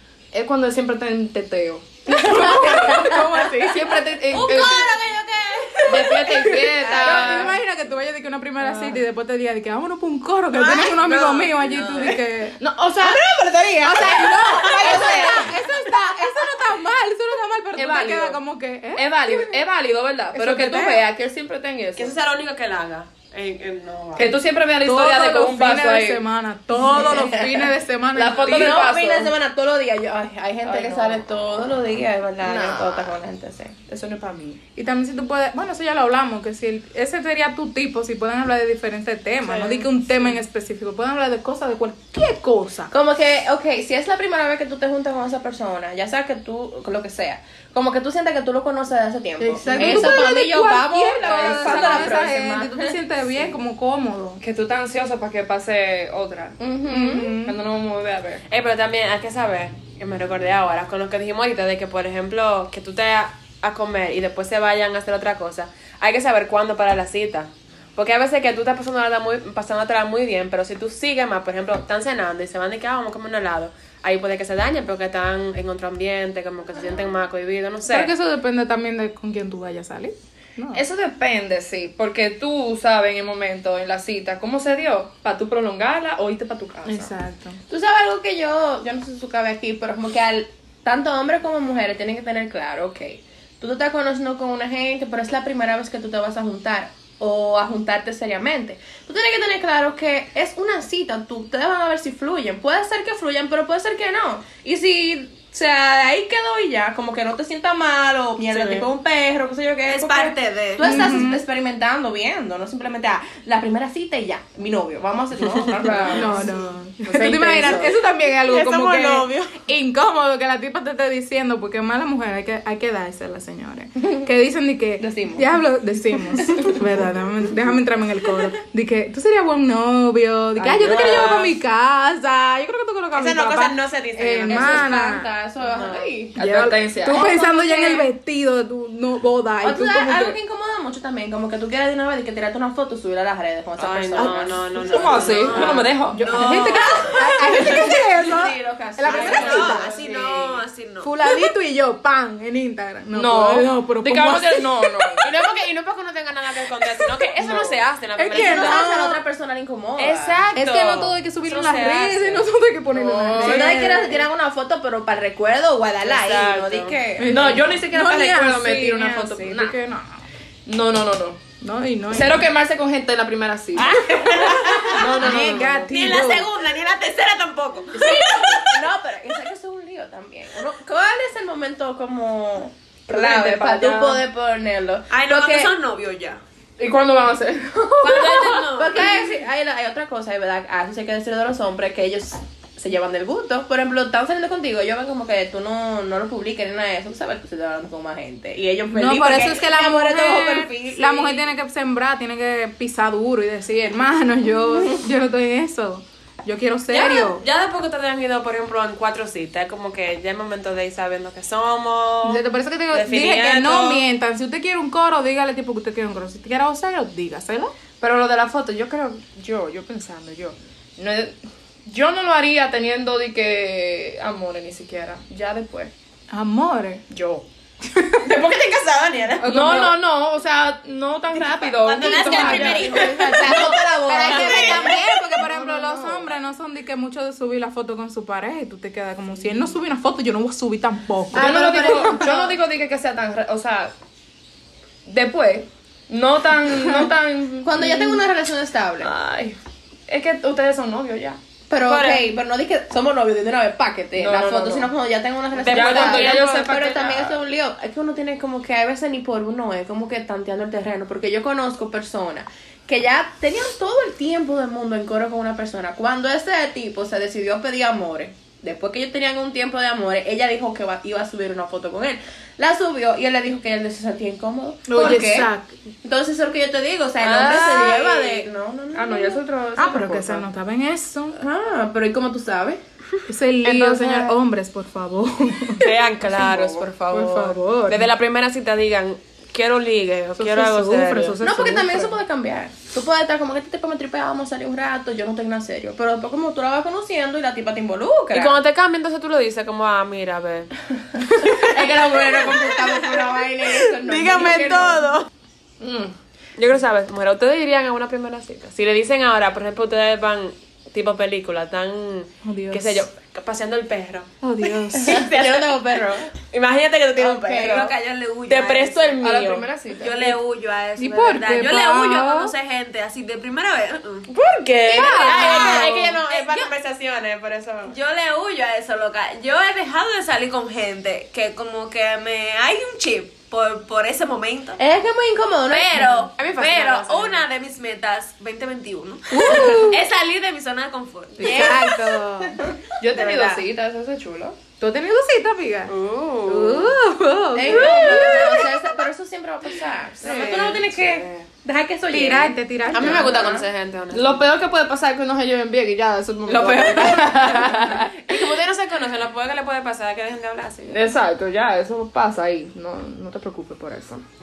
es cuando él siempre está en teteo. ¿Cómo así? Siempre está en, en- de fiesta en Ah, Yo me fiesta. imagino que tú vayas de que una primera cita y después te diga de que vámonos por un coro, que tienes unos amigos míos allí y tú de que. No, o sea, O sea, no, eso está, eso está, eso no está mal, eso no está mal, pero Es tú te válido. quedas como que, ¿eh? es válido, es válido, ¿verdad? Pero que tú teteo. veas que él siempre está en Que eso eso. sea lo único que él haga. Eh, eh, no, Que tú siempre veas la historia Todos de los con un fines vaso de ahí. semana, todos los fines de semana. La en foto ti. del No, paso. fin de semana, todos los días. Yo, ay, hay gente que sale todos los días, es verdad. Yo puedo estar con la gente así. Eso no es para mí. Y también si tú puedes, bueno, eso ya lo hablamos, que si el- ese sería tu tipo, si pueden hablar de diferentes temas, no di que un tema en específico, pueden hablar de cosas, de cualquier cosa. Como que, ok, si es la primera vez que tú te juntas con esa persona, ya sea que tú, lo que sea, como que tú sientes que tú lo conoces de hace tiempo. Exacto. Eso para mí yo vamos vamos eh, pasando a la esa próxima. gente, tú te sientes bien, como cómodo. Que tú estás ansioso para que pase otra. Cuando no vamos a volver a ver. Eh, pero también hay que saber, que me recordé ahora, con lo que dijimos ahorita, de que, por ejemplo, que tú te a, a comer y después se vayan a hacer otra cosa, hay que saber cuándo para la cita. Porque a veces que tú estás pasándola muy, pasándotela muy bien, pero si tú sigues más, por ejemplo, están cenando y se van de que "Ah, vamos a comer un helado, ahí puede que se dañen porque están en otro ambiente, como que se sienten más cohibidos, no sé. Creo que eso depende también de con quién tú vayas a salir. No. Eso depende, sí, porque tú sabes en el momento, en la cita, cómo se dio, para tú prolongarla o irte para tu casa. Exacto. Tú sabes algo que yo, yo no sé si tú cabe aquí, pero como que al, tanto hombres como mujeres tienen que tener claro, ok, tú te estás conociendo con una gente, pero es la primera vez que tú te vas a juntar o a juntarte seriamente. Tú tienes que tener claro que es una cita, tú, ustedes van a ver si fluyen. Puede ser que fluyan, pero puede ser que no. Y si, o sea, ahí quedó y ya, como que no te sientas mal o mierda, tipo un perro, qué sé yo qué. Es porque parte de. Tú estás experimentando, viendo, no simplemente ah, la primera cita y ya, mi novio, vamos a hacer no, no, No, no. no. ¿Tú te imaginas? Eso también es algo como que incómodo que la tipa te esté diciendo, porque más la mujer hay que, hay que dársela, señores. Que dicen de que. Decimos. Diablo, decimos. ¿Verdad? Déjame, déjame entrarme en el coro. De que tú serías buen novio. De que, ay, yo te quiero llevar para mi casa. Yo creo que tú colocas a mi Esas no, papá. eh, cosas no se dicen. Hermana. Tanta, eso ay. Ya, Advertencia. Tú pensando ya en el que- vestido de tu no, boda. O Y tú tú sabes, como algo que- que incomoda mucho también, como que tú quieras de una vez y que tirarte una foto y subirla a las redes con esa Ay, persona. no, no, no, no. ¿Cómo no, así? no. Yo no me dejo. Hay gente que, hay, hay gente que hace eso. Sí, loca, sí. En la primera Ay, No, cita. así no, así no. Fulanito y yo, pan, en Instagram. No, no, pero- no, pero De que ¿cómo vamos a así? hacer- no, no. Y no, porque, y no porque uno tenga nada que esconder, sino que eso no, se hace en la Es primera que cita. Tú no no. sabes a la otra persona le incomoda. Exacto. Es que no todo hay que subirlo en Eso las no se hace. redes, no todo hay que ponerlo en las Si redes. nadie quiere se tiran una foto, pero para el recuerdo, guadalá ahí, no Exacto. di que... No, yo ni siquiera para ni recuerdo así, me tiro ni una foto. así, Nah. porque no. No, no, no, no. Ah. No, y no. y Cero quemarse con gente en la primera cita. No, no, no, no, no, no. Negativo. Ni en la segunda, ni en la tercera tampoco. No, pero es que eso es un lío también. Uno- ¿Cuál es el momento como clave para tú para- poder ponerlo. Ay, no, porque, porque son novios ya. ¿Y cuándo van a ser? Cuando es de no- porque hay, hay- hay otra cosa, es verdad, ah, eso sí hay que decir de los hombres, que ellos se llevan del gusto. Por ejemplo, están saliendo contigo, ellos ven como que tú no, no lo publiques ni nada de eso, tú sabes que tú estás hablando con más gente. Y ellos No, feliz por porque, eso es que la "Mi amor, mujer, esto es bajo perfil", la sí. mujer tiene que sembrar, tiene que pisar duro y decir, hermano, yo, yo no estoy en eso. Yo quiero Ya, serio. ya después que ustedes han ido, por ejemplo, en cuatro citas, es como que ya es momento de ir sabiendo que somos. Entonces, Por eso que te digo, definiendo. dije que no mientan. Si usted quiere un coro, dígale tipo que usted quiere un coro. Si usted quiere algo serio, dígaselo. Pero lo de la foto, yo creo, yo, yo pensando, yo, no, yo no lo haría teniendo de que amores ni siquiera, ya después, Amores. yo. Después que te has casado, Daniela. No, no, no, o sea, no tan rápido. Cuando un poquito nazca el más primer allá. hijo. Pero hay que ver también, porque por ejemplo, los hombres no son de que mucho de subir la foto con su pareja y tú te quedas como si él no sube una foto, yo no voy a subir tampoco. Yo Ah, Ah, no lo digo, yo no digo de que, que sea tan, ra- o sea, después, no tan, no tan, Cuando ya tengo una relación estable. ay, es que ustedes son novios ya. Pero, ok, pero no dije somos novios de una vez, paquete, No, la no, foto, no, no. sino cuando ya tengo una relación. Después, estable. cuando ya yo sepa Pero que también ya- esto es un lío. Es que uno tiene como que a veces ni por uno es como que tanteando el terreno. Porque yo conozco personas que ya tenían todo el tiempo del mundo en coro con una persona. Cuando ese tipo se decidió a pedir amores. Después que ellos tenían un tiempo de amores, ella dijo que va- iba a subir una foto con él. La subió y él le dijo que él se sentía incómodo. ¿Por Oye, qué? Zac. Entonces, eso es lo que yo te digo. O sea, el hombre Ay. se lleva de. No, no, no. Ah, no, ya es otro. es Ah, otra pero que cosa. se notaba en eso. Ah, pero ¿y cómo tú sabes? Es el lío, Entonces- señor. Hombres, por favor. Sean claros, por favor. Por favor. Desde la primera cita digan, quiero ligue, o Eso quiero se algo sufre, serio. eso se No, porque sufre. también eso puede cambiar. Tú puedes estar como que este tipo me tripea, vamos a salir un rato, yo no estoy nada serio. Pero después como tú la vas conociendo y la tipa te involucra. Y cuando te cambia, entonces tú lo dices como, ah, mira, a ver. es que la mujer no contestamos por la vaina y eso no. Yo Dígame digo que no. todo. Yo quiero saber, mujer, ¿ustedes dirían a una primera cita? Si le dicen ahora, por ejemplo, ustedes van tipo película, tan, Oh, Dios. qué sé yo, paseando el perro. Oh, Dios. Yo no tengo perro. Imagínate que tú tienes Ok, un Yo creo perro. que a yo le huyo. Te a presto eso. el A la mío. primera cita. Yo le huyo a eso. ¿Y de por verdad. qué, Yo le huyo a pa? conocer gente así de primera vez. uh, uh. ¿Por qué? Ay, es que- es que ya no, Yo- es para conversaciones, por eso. Yo le huyo a eso, loca. Yo he dejado de salir con gente que como que me hay un chip por, por ese momento. Es que es muy incómodo, ¿no? Eh, Pero, A mí me fascina pero eso. una de mis metas 2021 Uh. es salir de mi zona de confort. Exacto. Yo he tenido verdad. citas, eso es chulo. ¿Tú has tenido cita, amiga? Uh, Es incómodo, pero, o sea, esa- pero eso siempre va a pasar. Pero tú no tienes que dejar que eso llegue. tirarte, tirarte. A mí me gusta conocer gente, honestamente. Lo peor que puede pasar es que no se lleven bien y ya, eso es Lo Y como ustedes no se conocen, lo peor que le puede pasar es que dejen de hablar así. Exacto, ya, eso pasa ahí. No, no te preocupes por eso.